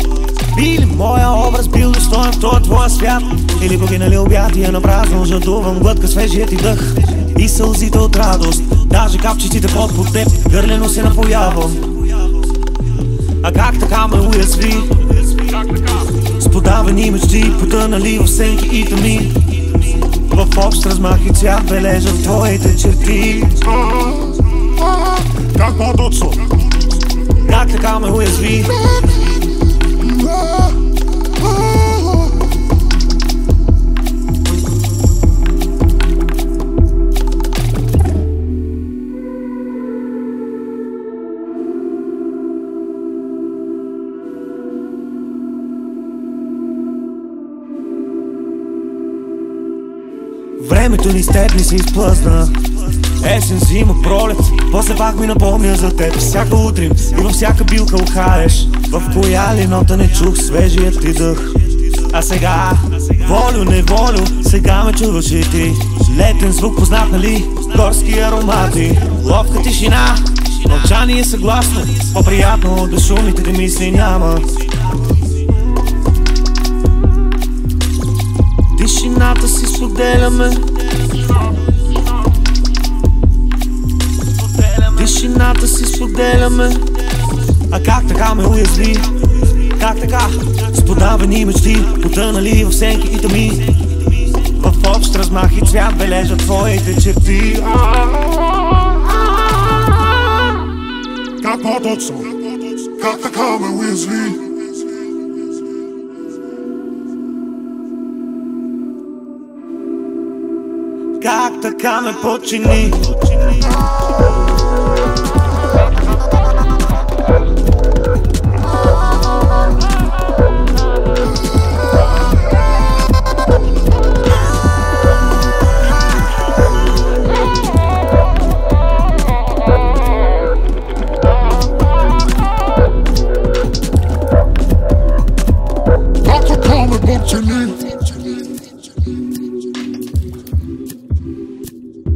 би ли моя образ бил достоен в този твоя свят? Или погинали обятия на празно Жадувам глътка свежият ти дъх И сълзите от радост Даже капчиците под под теб Гърлено се напоявам А как така ме уязви? С подавани мечти Потънали в сенки и тъми В общ размах и цвят бележат твоите черти Как по-точно? Как така ме уязви? Времето ни с теб ни се изплъзна. Есен, зима, пролет. После пак ми напомня за теб. Всяка утрин и във всяка билка ухаеш В коя ли нота не чух свежият ти дъх. А сега, волю, неволю Сега ме чуваш и ти. Летен звук познат, нали? Горски аромати. Ловка тишина. Мълчание съгласно. По-приятно да шумите ти мисли няма. Тишината си споделяме Тишината си споделяме А как така ме уязви? Как така? С подавани мечти Потънали в сенки и тъми В общ размах и цвят бележат твоите черти Как по-точно? Как така ме уязви? Как така ме почини?